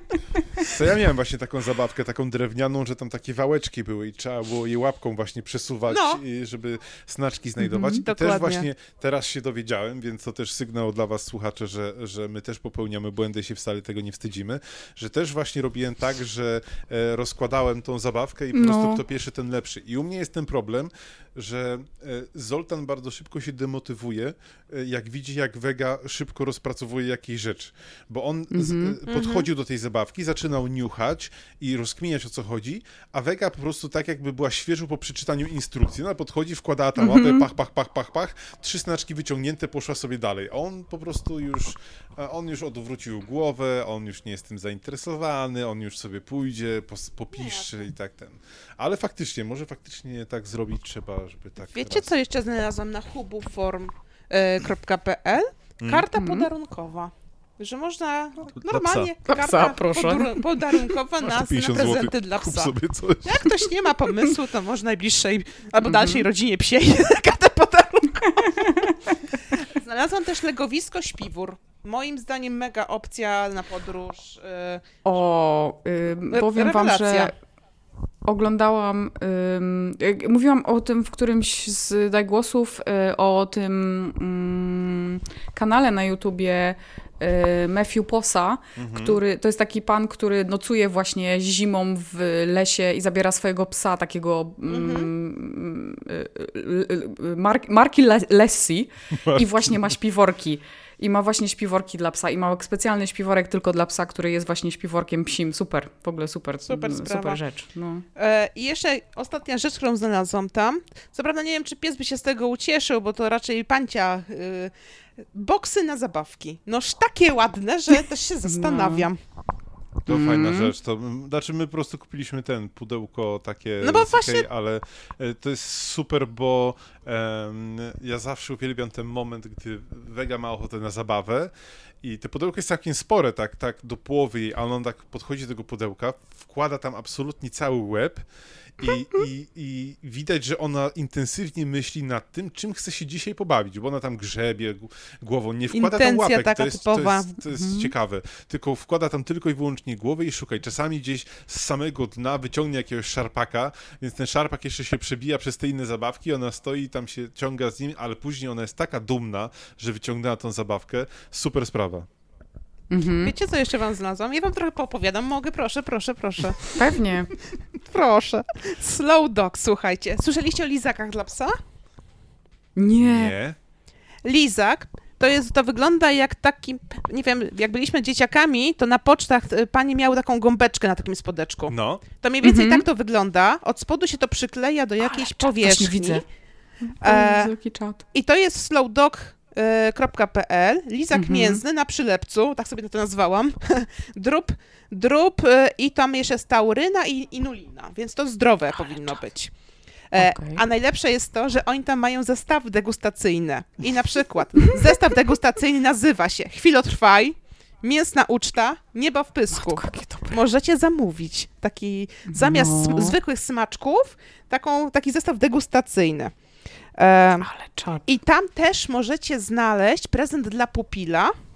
To ja miałem właśnie taką zabawkę, taką drewnianą, że tam takie wałeczki były i trzeba było je łapką właśnie przesuwać, No. żeby snaczki znajdować. I też właśnie teraz się dowiedziałem, więc to też sygnał dla was, słuchacze, że, że my też popełniamy błędy i się wcale tego nie wstydzimy, że też właśnie robiłem tak, że e, rozkładałem tą zabawkę i po No. prostu kto pierwszy, ten lepszy. I u mnie jest ten problem, że e, Zoltan bardzo szybko się demotywuje, e, jak widzi, jak Vega szybko rozpracowuje jakieś rzeczy. Bo on z, Mhm. e, podchodził do tej zabawki, zaczynał niuchać i rozkminiać o co chodzi, a Vega po prostu tak jakby była świeżo po przeczytaniu instrukcji. No podchodzi, wkładała tam łapę, pach, pach, pach, pach, pach, trzy znaczki wyciągnięte, poszła sobie dalej. On po prostu już, on już odwrócił głowę, on już nie jest tym zainteresowany, on już sobie pójdzie, popiszczy i tak ten. Ale faktycznie, może faktycznie tak zrobić trzeba, żeby tak Wiecie, raz- co jeszcze znalazłam na hubuform.pl? Karta Mhm. podarunkowa. Że można dla normalnie Dla karta psa, proszę. podur- podarunkowa na, tu na 50 prezenty dla kup psa. sobie coś. Jak ktoś nie ma pomysłu, to może najbliższej albo Mhm. dalszej rodzinie psiej kartę podarunkową. Znalazłam też legowisko śpiwór. Moim zdaniem mega opcja na podróż. y, O, y, powiem wam, że oglądałam, y, mówiłam o tym w którymś z Daj Głosów, y, o tym ym, kanale na YouTubie Matthew Posa, który, to jest taki pan, który nocuje właśnie zimą w lesie i zabiera swojego psa, takiego ym, y, y, y, Mark, Marki Le- Lessie. I właśnie ma śpiworki. I ma właśnie śpiworki dla psa i ma specjalny śpiworek tylko dla psa, który jest właśnie śpiworkiem psim. Super, w ogóle super, Super sprawa. super rzecz. No. E, I jeszcze ostatnia rzecz, którą znalazłam tam. Co prawda nie wiem, czy pies by się z tego ucieszył, bo to raczej pancia. y, boksy na zabawki. Noż takie ładne, że też się zastanawiam. To Mhm. fajna rzecz. To, mm, znaczy my po prostu kupiliśmy ten pudełko takie No bo właśnie- ale e, to jest super, bo em, ja zawsze uwielbiam ten moment, gdy Vega ma ochotę na zabawę i to pudełko jest całkiem spore, tak, tak do połowy jej, a on tak podchodzi do tego pudełka, wkłada tam absolutnie cały łeb i, i, i widać, że ona intensywnie myśli nad tym, czym chce się dzisiaj pobawić, bo ona tam grzebie głową, nie wkłada tam Intencja łapek, taka to jest, typowa. to jest, to jest ciekawe, tylko wkłada tam tylko i wyłącznie głowę i szukaj. Czasami gdzieś z samego dna wyciągnie jakiegoś szarpaka, więc ten szarpak jeszcze się przebija przez te inne zabawki, ona stoi i tam się ciąga z nim, ale później ona jest taka dumna, że wyciągnęła tą zabawkę. Super sprawa. Mhm. Wiecie, co jeszcze wam znalazłam? Ja wam trochę poopowiadam. Mogę? Proszę, proszę, proszę. Pewnie. Proszę. Slow dog, słuchajcie. Słyszeliście o lizakach dla psa? Nie. Nie? Lizak to jest, to wygląda jak taki, nie wiem, jak byliśmy dzieciakami, to na pocztach y, pani miały taką gąbeczkę na takim spodeczku. No. To mniej więcej Mhm. tak to wygląda. Od spodu się to przykleja do jakiejś czad, właśnie powierzchni. widzę. E. I to jest slowdog.pl, lizak Mhm. mięsny na przylepcu, tak sobie to nazwałam, drób, drób y, i tam jeszcze jest tauryna i inulina, więc to zdrowe powinno być. E, Okej. A najlepsze jest to, że oni tam mają zestawy degustacyjne. I na przykład zestaw degustacyjny nazywa się Chwilotrwaj, mięsna uczta, niebo w pysku. Matko. Możecie zamówić taki, zamiast No. zwykłych smaczków, taką, taki zestaw degustacyjny. I tam też możecie znaleźć prezent dla pupila,